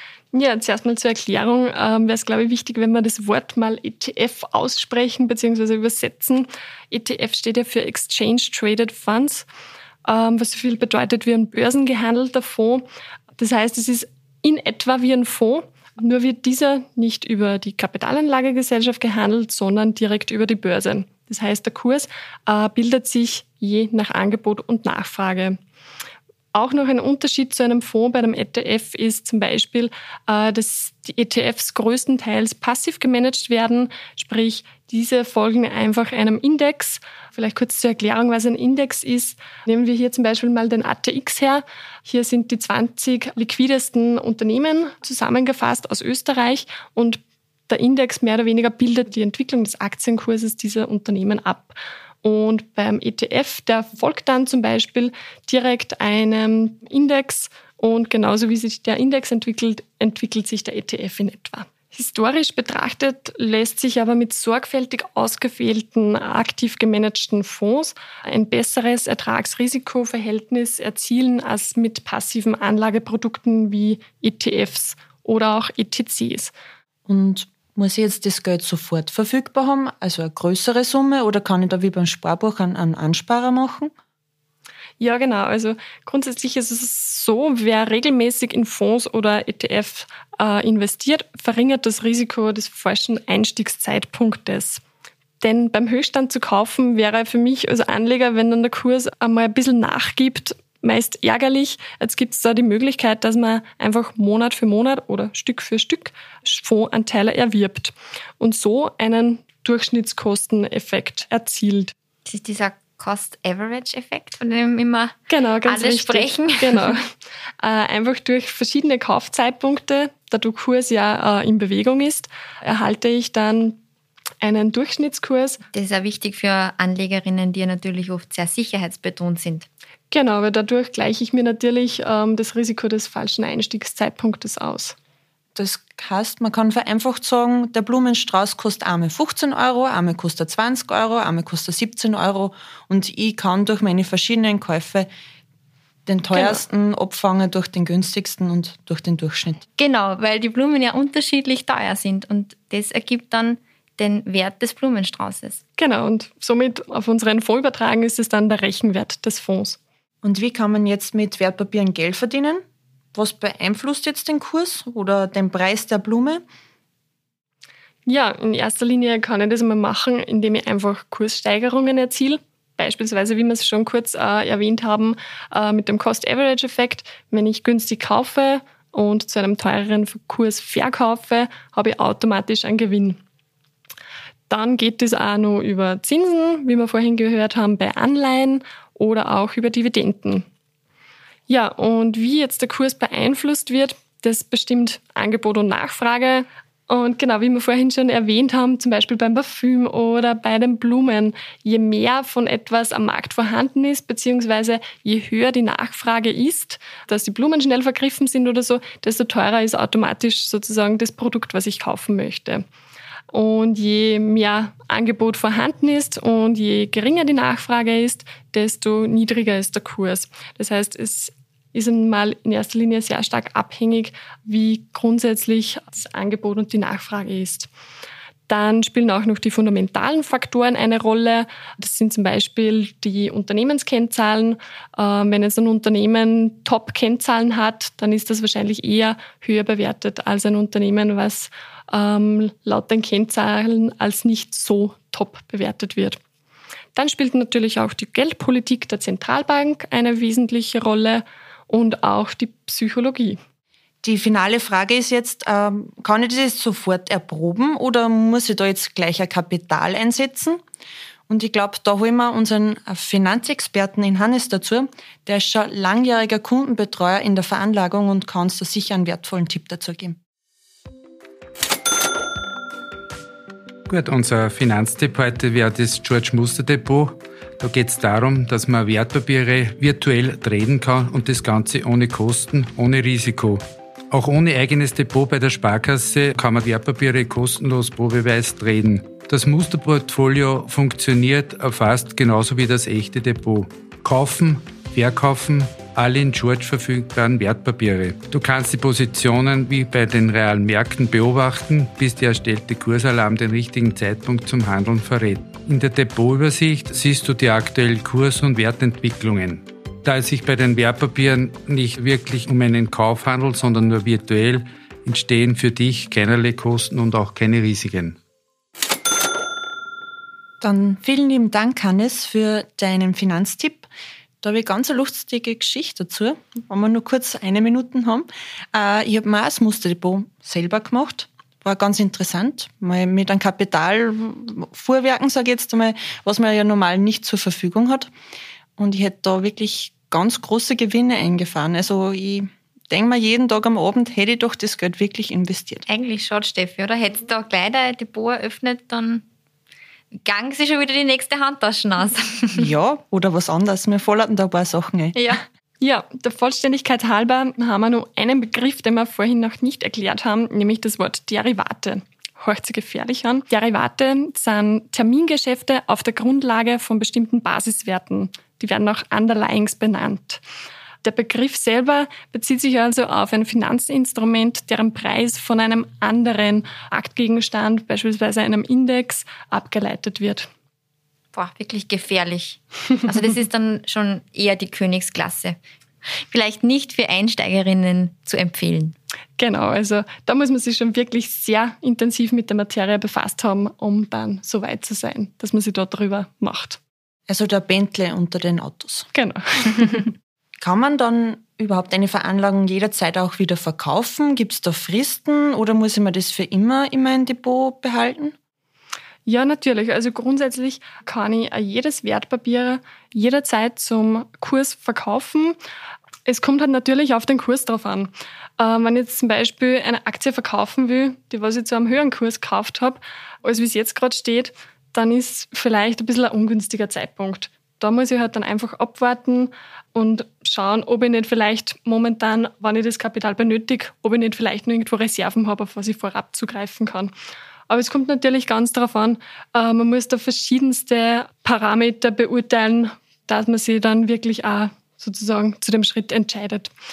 Ja, zuerst mal zur Erklärung ähm, wäre es, glaube ich, wichtig, wenn wir das Wort mal ETF aussprechen bzw. übersetzen. ETF steht ja für Exchange Traded Funds, ähm, was so viel bedeutet wie ein börsengehandelter Fonds. Das heißt, es ist in etwa wie ein Fonds, nur wird dieser nicht über die Kapitalanlagegesellschaft gehandelt, sondern direkt über die Börse. Das heißt, der Kurs äh, bildet sich je nach Angebot und Nachfrage. Auch noch ein Unterschied zu einem Fonds bei einem ETF ist zum Beispiel, äh, dass die ETFs größtenteils passiv gemanagt werden, sprich diese folgen einfach einem Index. Vielleicht kurz zur Erklärung, was ein Index ist. Nehmen wir hier zum Beispiel mal den ATX her. Hier sind die 20 liquidesten Unternehmen zusammengefasst aus Österreich und der Index mehr oder weniger bildet die Entwicklung des Aktienkurses dieser Unternehmen ab. Und beim ETF, der folgt dann zum Beispiel direkt einem Index und genauso wie sich der Index entwickelt, entwickelt sich der ETF in etwa. Historisch betrachtet lässt sich aber mit sorgfältig ausgewählten, aktiv gemanagten Fonds ein besseres Ertragsrisikoverhältnis erzielen als mit passiven Anlageprodukten wie ETFs oder auch ETCs. Und muss ich jetzt das Geld sofort verfügbar haben, also eine größere Summe, oder kann ich da wie beim Sparbuch einen, einen Ansparer machen? Ja, genau. Also grundsätzlich ist es so, wer regelmäßig in Fonds oder ETF äh, investiert, verringert das Risiko des falschen Einstiegszeitpunktes. Denn beim Höchststand zu kaufen wäre für mich als Anleger, wenn dann der Kurs einmal ein bisschen nachgibt, meist ärgerlich. Jetzt gibt es da die Möglichkeit, dass man einfach Monat für Monat oder Stück für Stück Fondsanteile erwirbt und so einen Durchschnittskosteneffekt erzielt. Das ist dieser Cost-Average-Effekt, von dem immer genau, ganz alle richtig. sprechen. Genau. äh, einfach durch verschiedene Kaufzeitpunkte, da der Kurs ja äh, in Bewegung ist, erhalte ich dann einen Durchschnittskurs. Das ist ja wichtig für Anlegerinnen, die ja natürlich oft sehr sicherheitsbetont sind. Genau, weil dadurch gleiche ich mir natürlich ähm, das Risiko des falschen Einstiegszeitpunktes aus. Das heißt, man kann vereinfacht sagen, der Blumenstrauß kostet einmal 15 Euro, einmal kostet 20 Euro, einmal kostet 17 Euro und ich kann durch meine verschiedenen Käufe den Genau. teuersten genau. abfangen durch den günstigsten und durch den Durchschnitt. Genau, weil die Blumen ja unterschiedlich teuer sind und das ergibt dann den Wert des Blumenstraußes. Genau, und somit auf unseren Fonds übertragen ist es dann der Rechenwert des Fonds. Und wie kann man jetzt mit Wertpapieren Geld verdienen? Was beeinflusst jetzt den Kurs oder den Preis der Blume? Ja, in erster Linie kann ich das mal machen, indem ich einfach Kurssteigerungen erziele. Beispielsweise, wie wir es schon kurz äh, erwähnt haben, äh, mit dem Cost-Average-Effekt. Wenn ich günstig kaufe und zu einem teureren Kurs verkaufe, habe ich automatisch einen Gewinn. Dann geht es auch noch über Zinsen, wie wir vorhin gehört haben, bei Anleihen oder auch über Dividenden. Ja, und wie jetzt der Kurs beeinflusst wird, das bestimmt Angebot und Nachfrage. Und genau, wie wir vorhin schon erwähnt haben, zum Beispiel beim Parfüm oder bei den Blumen, je mehr von etwas am Markt vorhanden ist, beziehungsweise je höher die Nachfrage ist, dass die Blumen schnell vergriffen sind oder so, desto teurer ist automatisch sozusagen das Produkt, was ich kaufen möchte. Und je mehr Angebot vorhanden ist und je geringer die Nachfrage ist, desto niedriger ist der Kurs. Das heißt, es ist einmal in erster Linie sehr stark abhängig, wie grundsätzlich das Angebot und die Nachfrage ist. Dann spielen auch noch die fundamentalen Faktoren eine Rolle. Das sind zum Beispiel die Unternehmenskennzahlen. wenn jetzt ein Unternehmen Top-Kennzahlen hat, dann ist das wahrscheinlich eher höher bewertet als ein Unternehmen, was ähm, laut den Kennzahlen als nicht so top bewertet wird. Dann spielt natürlich auch die Geldpolitik der Zentralbank eine wesentliche Rolle und auch die Psychologie. Die finale Frage ist jetzt, ähm, kann ich das jetzt sofort erproben oder muss ich da jetzt gleich ein Kapital einsetzen? Und ich glaube, da holen wir unseren Finanzexperten in Hannes dazu. Der ist schon langjähriger Kundenbetreuer in der Veranlagung und kann uns da sicher einen wertvollen Tipp dazu geben. Gut, unser Finanztipp heute wäre das George Muster Depot. Da geht es darum, dass man Wertpapiere virtuell traden kann und das Ganze ohne Kosten, ohne Risiko. Auch ohne eigenes Depot bei der Sparkasse kann man Wertpapiere kostenlos probeweise traden. Das Musterportfolio funktioniert fast genauso wie das echte Depot. Kaufen, verkaufen, alle in George verfügbaren Wertpapiere. Du kannst die Positionen wie bei den realen Märkten beobachten, bis der erstellte Kursalarm den richtigen Zeitpunkt zum Handeln verrät. In der Depotübersicht siehst du die aktuellen Kurs- und Wertentwicklungen. Da es sich bei den Wertpapieren nicht wirklich um einen Kauf handelt, sondern nur virtuell, entstehen für dich keinerlei Kosten und auch keine Risiken. Dann vielen lieben Dank, Hannes, für deinen Finanztipp. Da habe ich ganz eine lustige Geschichte dazu, wenn wir nur kurz eine Minute haben. Äh, ich habe mir auch das Musterdepot selber gemacht. War ganz interessant, mal mit einem Kapitalfuhrwerken, sage ich jetzt einmal, was man ja normal nicht zur Verfügung hat. Und ich hätte da wirklich ganz große Gewinne eingefahren. Also ich denke mir, jeden Tag am Abend hätte ich doch das Geld wirklich investiert. Eigentlich schade, Steffi, oder? Hättest du da gleich dein Depot eröffnet, dann gang sie schon wieder die nächste Handtasche aus. ja, oder was anderes. Mir fallen da ein paar Sachen ein. Ja. Ja, der Vollständigkeit halber haben wir noch einen Begriff, den wir vorhin noch nicht erklärt haben, nämlich das Wort Derivate. Hört sich gefährlich an. Derivate sind Termingeschäfte auf der Grundlage von bestimmten Basiswerten. Die werden auch Underlyings benannt. Der Begriff selber bezieht sich also auf ein Finanzinstrument, deren Preis von einem anderen Aktgegenstand, beispielsweise einem Index, abgeleitet wird. Boah, wirklich gefährlich. Also das ist dann schon eher die Königsklasse. Vielleicht nicht für Einsteigerinnen zu empfehlen. Genau, also da muss man sich schon wirklich sehr intensiv mit der Materie befasst haben, um dann so weit zu sein, dass man sich dort drüber macht. Also der Bentley unter den Autos. Genau. Kann man dann überhaupt eine Veranlagung jederzeit auch wieder verkaufen? Gibt es da Fristen oder muss ich mir das für immer in mein Depot behalten? Ja, natürlich. Also grundsätzlich kann ich jedes Wertpapier jederzeit zum Kurs verkaufen. Es kommt halt natürlich auf den Kurs drauf an. Äh, wenn ich jetzt zum Beispiel eine Aktie verkaufen will, die was ich zu einem höheren Kurs gekauft habe, als wie es jetzt gerade steht, dann ist vielleicht ein bisschen ein ungünstiger Zeitpunkt. Da muss ich halt dann einfach abwarten und schauen, ob ich nicht vielleicht momentan, wenn ich das Kapital benötige, ob ich nicht vielleicht noch irgendwo Reserven habe, auf was ich vorab zugreifen kann. Aber es kommt natürlich ganz darauf an, äh, man muss da verschiedenste Parameter beurteilen, dass man sich dann wirklich auch sozusagen zu dem Schritt entscheidet.